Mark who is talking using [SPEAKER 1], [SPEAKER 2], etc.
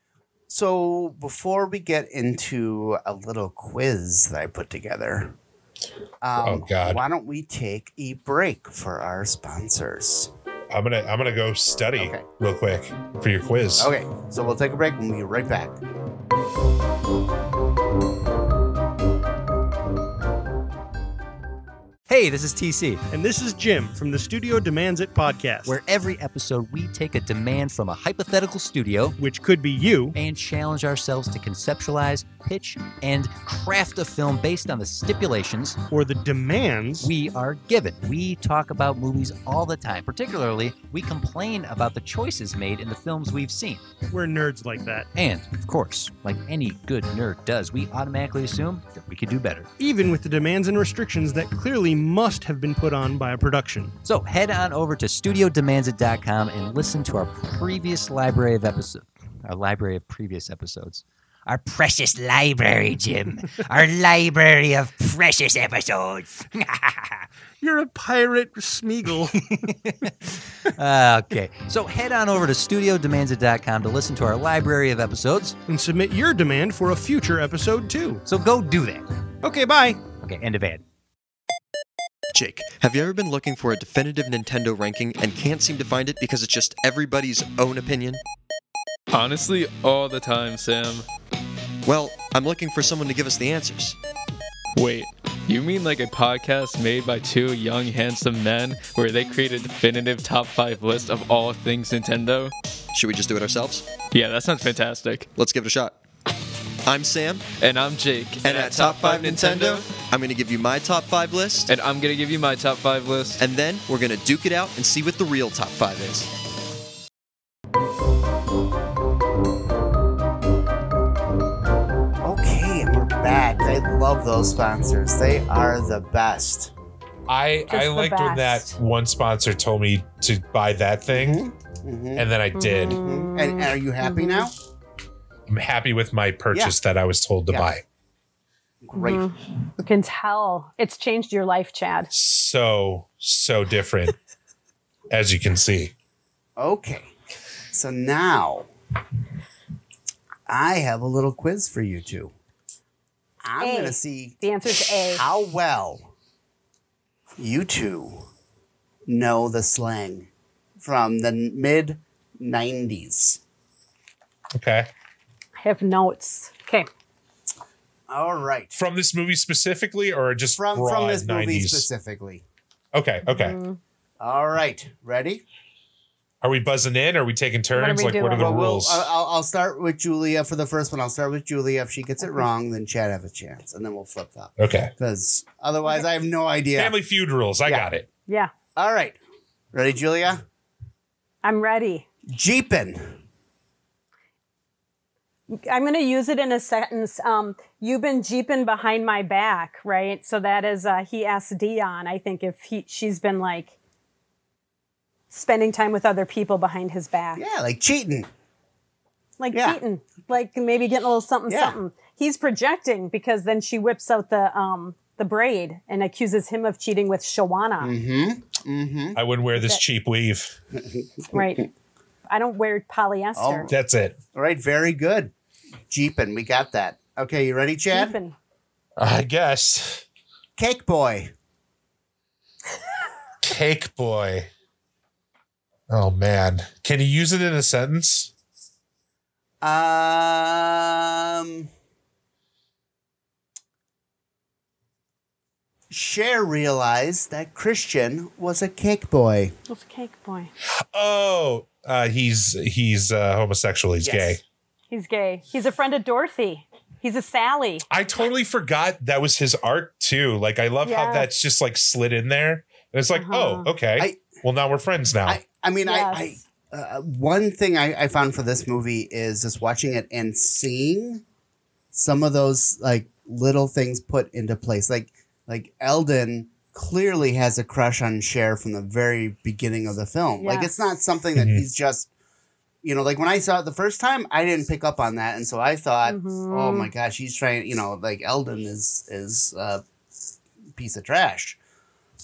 [SPEAKER 1] so before we get into a little quiz that I put together, um,
[SPEAKER 2] Oh, God.
[SPEAKER 1] why don't we take a break for our sponsors?
[SPEAKER 2] I'm gonna I'm gonna go study
[SPEAKER 1] Okay.
[SPEAKER 2] real quick for your quiz.
[SPEAKER 1] Okay, so we'll take a break and we'll be right back.
[SPEAKER 3] Hey, this is TC,
[SPEAKER 4] And this is Jim from the Studio Demands It podcast,
[SPEAKER 3] where every episode we take a demand from a hypothetical studio
[SPEAKER 4] which could be you.
[SPEAKER 3] and challenge ourselves to conceptualize, pitch, and craft a film based on the stipulations
[SPEAKER 4] or the demands
[SPEAKER 3] we are given. We talk about movies all the time. Particularly, we complain about the choices made in the films we've seen.
[SPEAKER 4] we're nerds like that.
[SPEAKER 3] And, of course, like any good nerd does, we automatically assume that we could do better.
[SPEAKER 4] Even with the demands and restrictions that clearly must have been put on by a production.
[SPEAKER 3] So head on over to studiodemandsit.com and listen to our previous library of episodes. Our library of previous episodes. Our precious library, Jim. our library of precious episodes.
[SPEAKER 4] You're a pirate, Smeagol.
[SPEAKER 3] Uh, okay, so head on over to studiodemandsit.com to listen to our library of episodes.
[SPEAKER 4] and submit your demand for a future episode too.
[SPEAKER 3] So go do that.
[SPEAKER 4] Okay, bye.
[SPEAKER 3] Okay, end of ad.
[SPEAKER 5] Jake, have you ever been looking for a definitive Nintendo ranking and can't seem to find it because it's just everybody's own opinion?
[SPEAKER 6] Honestly, all the time, Sam.
[SPEAKER 5] Well, I'm looking for someone to give us the answers.
[SPEAKER 6] Wait, you mean like a podcast made by two young, handsome men where they create a definitive top five list of all things Nintendo?
[SPEAKER 5] Should we just do it ourselves?
[SPEAKER 6] Yeah, that sounds fantastic.
[SPEAKER 5] Let's give it a shot. I'm Sam,
[SPEAKER 6] And I'm Jake.
[SPEAKER 5] and at Top 5 Nintendo, I'm going to give you my top 5 list,
[SPEAKER 6] And I'm gonna give you my top five list.
[SPEAKER 5] and then we're going to duke it out and see what the real top 5 is.
[SPEAKER 1] Okay, we're back. I love those sponsors. They are the best.
[SPEAKER 2] I
[SPEAKER 7] Just
[SPEAKER 2] I
[SPEAKER 7] the
[SPEAKER 2] liked when that one sponsor told me to buy that thing,
[SPEAKER 1] Mhm.
[SPEAKER 2] and then I did.
[SPEAKER 7] Mm-hmm.
[SPEAKER 1] And, and are you happy now?
[SPEAKER 2] I'm happy with my purchase that I was told to
[SPEAKER 1] Yeah.
[SPEAKER 2] buy.
[SPEAKER 1] Great. Mm-hmm.
[SPEAKER 7] You can tell it's changed your life, Chad.
[SPEAKER 2] So so different, as you can see.
[SPEAKER 1] Okay. So now I have a little quiz for you two. I'm going to see
[SPEAKER 7] The answer's A.
[SPEAKER 1] how well you two know the slang from the mid 90s.
[SPEAKER 2] Okay,
[SPEAKER 7] I have notes. Okay.
[SPEAKER 1] All right.
[SPEAKER 2] from this movie specifically, or just
[SPEAKER 1] From from
[SPEAKER 2] broad
[SPEAKER 1] this movie specifically.
[SPEAKER 2] Okay, okay.
[SPEAKER 7] Mm,
[SPEAKER 1] All right. Ready?
[SPEAKER 2] Are we buzzing in? Are we taking turns?
[SPEAKER 7] we
[SPEAKER 2] like, what are
[SPEAKER 7] doing?
[SPEAKER 2] the
[SPEAKER 1] Well, we'll
[SPEAKER 2] rules?
[SPEAKER 1] I'll, I'll- I'll start with Julia for the first one. I'll start with Julia. If she gets it wrong, then Chad have a chance, and then we'll flip that.
[SPEAKER 2] okay.
[SPEAKER 1] Because otherwise, I have no idea.
[SPEAKER 2] Family Feud rules. I
[SPEAKER 1] Yeah.
[SPEAKER 2] got it.
[SPEAKER 7] Yeah.
[SPEAKER 1] All right. Ready, Julia?
[SPEAKER 7] I'm ready.
[SPEAKER 1] Jeepin.
[SPEAKER 7] I'm going to use it in a sentence. Um, you've been jeeping behind my back, right? So that is, uh, he asked Dionne, I think, if he, she's been like spending time with other people behind his back.
[SPEAKER 1] Yeah, like cheating.
[SPEAKER 7] Like
[SPEAKER 1] Yeah.
[SPEAKER 7] cheating, like maybe getting a little something,
[SPEAKER 1] Yeah.
[SPEAKER 7] something. He's projecting because then she whips out the, um, the braid and accuses him of cheating with Shawana,
[SPEAKER 1] Mm-hmm. Mm-hmm.
[SPEAKER 2] I wouldn't wear this cheap weave.
[SPEAKER 7] right? I don't wear polyester.
[SPEAKER 1] Oh.
[SPEAKER 2] That's it.
[SPEAKER 1] All right, very good. Jeepin, we got that. Okay, you ready, Chad?
[SPEAKER 7] Jeeping.
[SPEAKER 2] I guess.
[SPEAKER 1] Cake boy.
[SPEAKER 2] Cake boy. Oh man, can you use it in a sentence?
[SPEAKER 1] Um, Cher realized that Christian was a cake boy.
[SPEAKER 7] It's Cake Boy.
[SPEAKER 2] Oh, uh, he's he's uh, homosexual. He's
[SPEAKER 1] Yes.
[SPEAKER 2] gay.
[SPEAKER 7] He's gay. He's a friend of Dorothy. He's a Sally.
[SPEAKER 2] I totally forgot that was his arc too. Like I love how that's just like slid in there. And it's like,
[SPEAKER 7] Uh-huh.
[SPEAKER 2] oh, okay.
[SPEAKER 1] I-
[SPEAKER 2] well, now we're friends now.
[SPEAKER 1] I, I mean,
[SPEAKER 7] Yes.
[SPEAKER 1] I, I uh, one thing I, I found for this movie is just watching it and seeing some of those like little things put into place. Like like Elton clearly has a crush on Cher from the very beginning of the film. Like it's not something that
[SPEAKER 2] Mhm.
[SPEAKER 1] he's just you know, like when I saw it the first time, I didn't pick up on that, and so I thought,
[SPEAKER 7] Mhm.
[SPEAKER 1] "Oh my gosh, he's trying." You know, like Elton is is a piece of trash